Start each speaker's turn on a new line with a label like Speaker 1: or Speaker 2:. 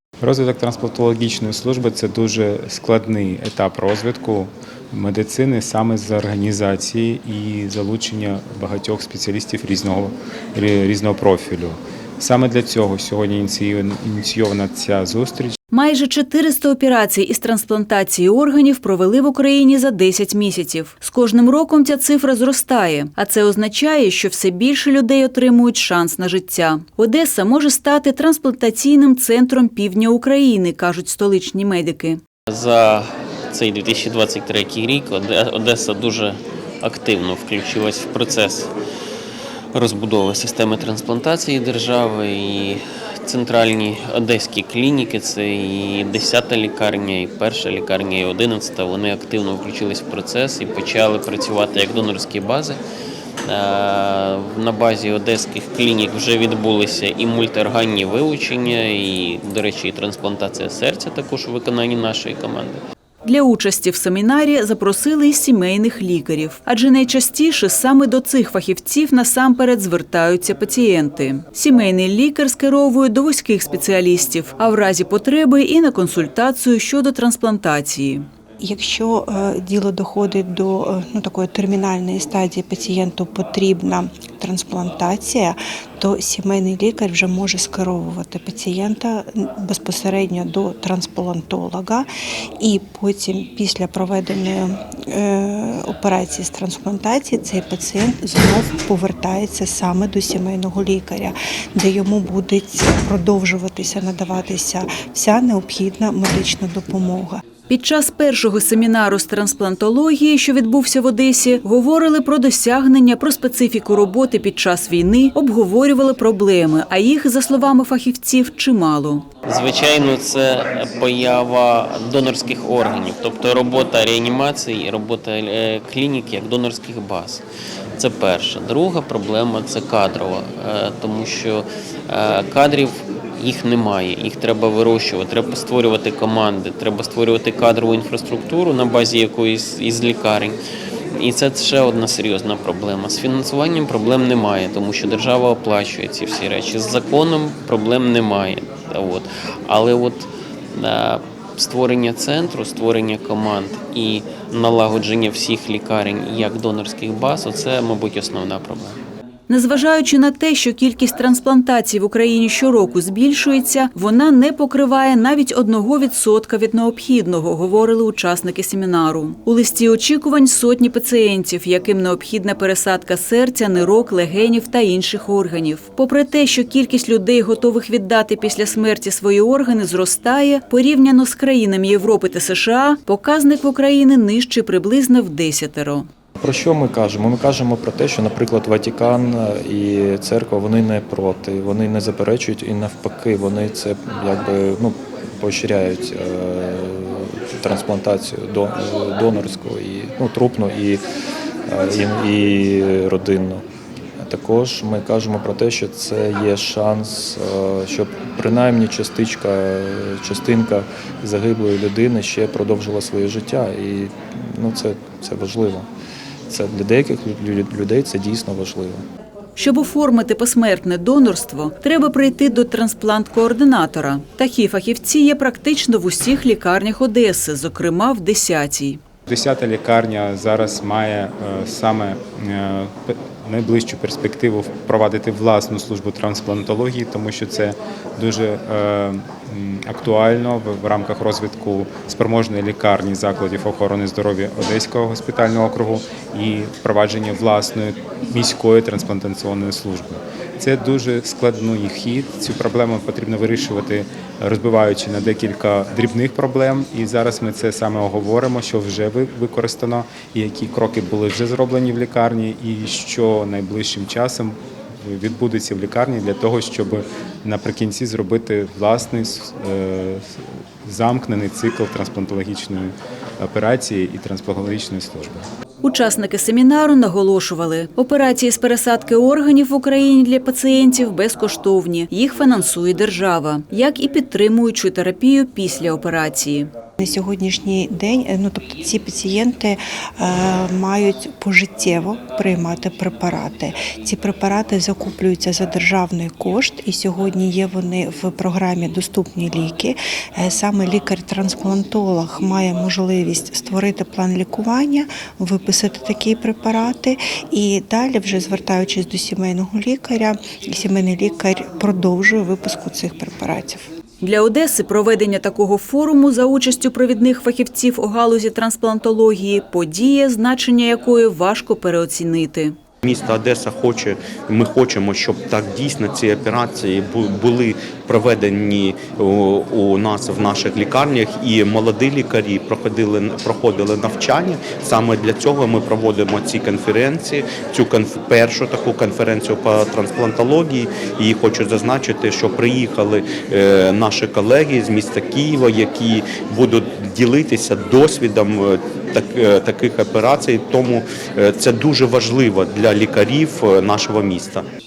Speaker 1: Розвиток трансплантологічної служби це дуже складний етап розвитку медицини саме з організації і залучення багатьох спеціалістів різного, різного профілю. Саме для цього сьогодні ініційована- ця зустріч.
Speaker 2: Майже 400 операцій із трансплантації органів провели в Україні за 10 місяців. З кожним роком ця цифра зростає, а це означає, що все більше людей отримують шанс на життя. Одеса може стати трансплантаційним центром півдня України, кажуть столичні медики.
Speaker 3: За цей 2023 рік Оде- Одеса дуже активно включилась в процес розбудови системи трансплантації держави і центральні одеські клініки, це і 10-та лікарня, і перша лікарня, і 11-та, вони активно включились в процес і почали працювати як донорські бази. Е, На базі одеських клінік вже відбулися і мультиорганні вилучення, і, до речі, і трансплантація серця також у виконанні нашої команди.
Speaker 2: Для участі в семінарі запросили й сімейних лікарів, адже найчастіше саме до цих фахівців насамперед звертаються пацієнти. Сімейний лікар скеровує до вузьких спеціалістів, а в разі потреби і на консультацію щодо трансплантації.
Speaker 4: Якщо е, діло доходить до е, ну, такої термінальної стадії, пацієнту потрібна трансплантація, то сімейний лікар вже може скеровувати пацієнта безпосередньо до трансплантолога, і потім, після проведення е, операції з трансплантації, цей пацієнт знов повертається саме до сімейного лікаря, де йому буде продовжуватися надаватися вся необхідна медична допомога.
Speaker 2: Під час першого семінару з трансплантології, що відбувся в Одесі, говорили про досягнення, про специфіку роботи під час війни, обговорювали проблеми, а їх, за словами фахівців, чимало.
Speaker 3: Звичайно, це поява донорських органів, тобто робота реанімації і робота е, клінік як донорських баз. Це перша. Друга проблема це кадрова, е, тому що е, кадрів їх немає, їх треба вирощувати, треба створювати команди, треба створювати кадрову інфраструктуру на базі якоїсь із лікарень. І це ще одна серйозна проблема. З фінансуванням проблем немає, тому що держава оплачує ці всі речі. З законом проблем немає. От. Але от е, створення центру, створення команд і налагодження всіх лікарень як донорських баз це, мабуть, основна проблема.
Speaker 2: Незважаючи на те, що кількість трансплантацій в Україні щороку збільшується, вона не покриває навіть одного відсотка від необхідного, говорили учасники семінару. У листі очікувань сотні пацієнтів, яким необхідна пересадка серця, нирок, легенів та інших органів. Попри те, що кількість людей, готових віддати після смерті свої органи, зростає, порівняно з країнами Європи та США, показник в Україні нижчий приблизно в десятеро.
Speaker 5: Про що ми кажемо? Ми кажемо про те, що, наприклад, Ватікан і церква вони не проти, вони не заперечують і навпаки, вони це якби ну поощряють е, трансплантацію донорську і ну трупну і, е, і, і родинну. Також ми кажемо про те, що це є шанс, е, щоб принаймні частичка, частинка загиблої людини ще продовжила своє життя, і ну це, це важливо. Це для деяких лю- людей це дійсно важливо.
Speaker 2: Щоб оформити посмертне донорство, треба прийти до трансплант-координатора. Такі фахівці є практично в усіх лікарнях Одеси, зокрема в 10-й.
Speaker 1: Десята лікарня зараз має е, саме е, п- найближчу перспективу впровадити власну службу трансплантології, тому що це дуже е, актуально в- в рамках розвитку спроможної лікарні закладів охорони здоров'я Одеського госпітального округу і впровадження власної міської трансплантаційної служби. Це дуже складний хід. Цю проблему потрібно вирішувати, розбиваючи на декілька дрібних проблем. І зараз ми це саме оговоримо, що вже ви- використано, і які кроки були вже зроблені в лікарні, і що найближчим часом відбудеться в лікарні для того, щоб наприкінці зробити власний е, замкнений цикл трансплантологічної операції і трансплантологічної служби.
Speaker 2: Учасники семінару наголошували, операції з пересадки органів в Україні для пацієнтів безкоштовні. Їх фінансує держава, як і підтримуючу терапію після операції.
Speaker 4: На сьогоднішній день, е, ну тобто, ці пацієнти е, мають пожиттєво приймати препарати. Ці препарати закуплюються за державний кошт, і сьогодні є вони в програмі Доступні ліки. Е, Саме лікар-трансплантолог має можливість створити план лікування, виписати такі препарати, і далі, вже звертаючись до сімейного лікаря, сімейний лікар продовжує випуску цих препаратів.
Speaker 2: Для Одеси проведення такого форуму за участю провідних фахівців у галузі трансплантології подія, значення якої важко переоцінити.
Speaker 6: Місто Одеса хоче, ми хочемо, щоб так дійсно ці операції були проведені у, у нас в наших лікарнях, і молоді лікарі проходили проходили навчання. Саме для цього ми проводимо ці конференції, цю першу таку конференцію по трансплантології. І хочу зазначити, що приїхали е, наші колеги з міста Києва, які будуть ділитися досвідом е, так, е, таких операцій. Тому е, це дуже важливо для лікарів е, нашого міста.